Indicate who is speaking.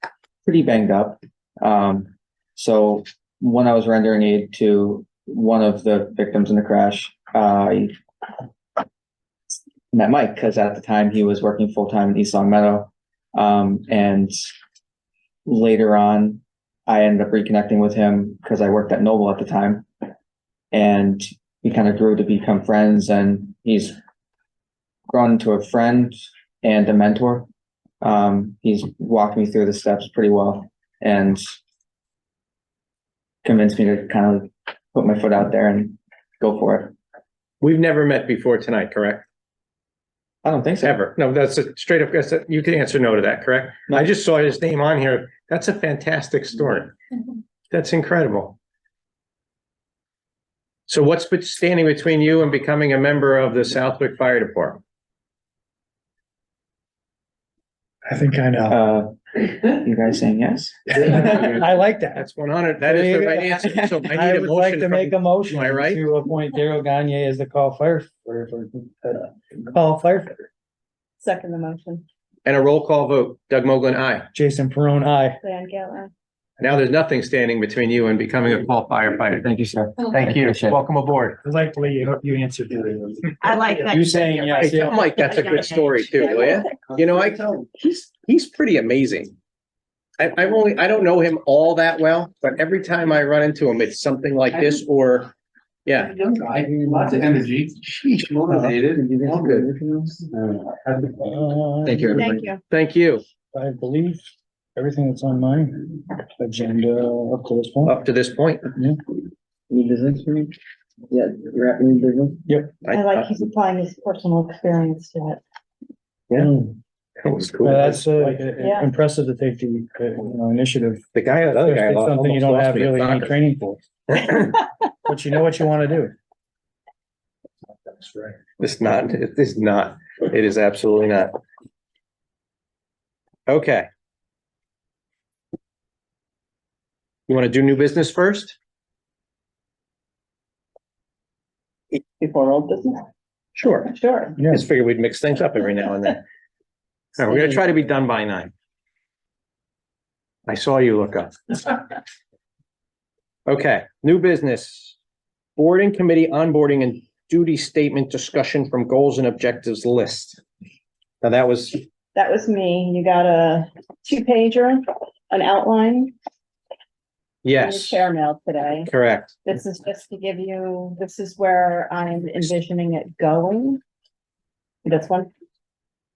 Speaker 1: pretty banged up. Um, so when I was rendering aid to one of the victims in the crash, I met Mike because at the time he was working full time in East Long Meadow. Um, and later on, I ended up reconnecting with him because I worked at Noble at the time. And we kind of grew to become friends and he's grown into a friend and a mentor. Um, he's walked me through the steps pretty well and convinced me to kind of put my foot out there and go for it.
Speaker 2: We've never met before tonight, correct?
Speaker 1: I don't think so.
Speaker 2: Ever? No, that's a straight up, that's a- you can answer no to that, correct? I just saw his name on here. That's a fantastic story. That's incredible. So what's been standing between you and becoming a member of the Southwick Fire Department?
Speaker 3: I think I know.
Speaker 1: Uh, you guys saying yes?
Speaker 3: I like that.
Speaker 2: That's one hundred. That is the right answer. So I
Speaker 3: I
Speaker 2: need a
Speaker 3: would like
Speaker 2: motion.
Speaker 3: to make a
Speaker 2: from-
Speaker 3: motion
Speaker 2: Am I right?
Speaker 3: to appoint Daryl Gagne as the call fire, or, or, uh, call firefighter.
Speaker 4: Second the motion,
Speaker 2: And a roll call vote. Doug Mogul, aye.
Speaker 3: Jason Perone, aye.
Speaker 4: Diane Gale,
Speaker 2: Now there's nothing standing between you and becoming a call firefighter.
Speaker 1: Thank you, sir.
Speaker 2: Thank you.
Speaker 1: Appreciate it.
Speaker 2: Welcome aboard.
Speaker 3: Likely you, you answered it.
Speaker 5: I like that.
Speaker 3: You saying
Speaker 2: Hey,
Speaker 3: yes,
Speaker 2: tell
Speaker 3: yeah.
Speaker 2: Mike that's a good story too, will ya? You know, I, he's, he's pretty amazing. I, I've only, I don't know him all that well, but every time I run into him, it's something like this or, yeah.
Speaker 6: Young guy, lots of energy, sheesh, motivated, all good.
Speaker 3: Uh,
Speaker 1: Thank you.
Speaker 4: thank you.
Speaker 2: Thank you.
Speaker 3: I believe everything that's on my agenda up to this point.
Speaker 2: Up to this point.
Speaker 1: New business for me? Yeah, you're at new business?
Speaker 4: I
Speaker 2: uh,
Speaker 4: like he's applying his personal experience to it.
Speaker 3: Mm.
Speaker 2: That was
Speaker 3: Well,
Speaker 2: cool.
Speaker 3: That's uh,
Speaker 4: Yeah.
Speaker 3: impressive to take the, uh, you know, initiative.
Speaker 2: The guy, the other guy.
Speaker 3: It's
Speaker 2: lost-
Speaker 3: Something
Speaker 2: almost
Speaker 3: you don't
Speaker 2: lost
Speaker 3: have
Speaker 2: me at
Speaker 3: really any
Speaker 2: soccer.
Speaker 3: training for. But you know what you want to do. That's right.
Speaker 2: It's not, it is not, it is absolutely not. Okay. You want to do new business first?
Speaker 4: Before old business?
Speaker 2: Sure.
Speaker 4: Sure.
Speaker 2: I
Speaker 3: Yes.
Speaker 2: just figured we'd mix things up every now and then. All right, we're gonna try to be done by nine. I saw you look up. Okay, new business. Board and committee onboarding and duty statement discussion from goals and objectives list. Now, that was,
Speaker 4: That was me. You got a two pager, an outline. in your
Speaker 2: yes,
Speaker 4: Chair mail today.
Speaker 2: correct.
Speaker 4: This is just to give you, this is where I'm envisioning it going. This one.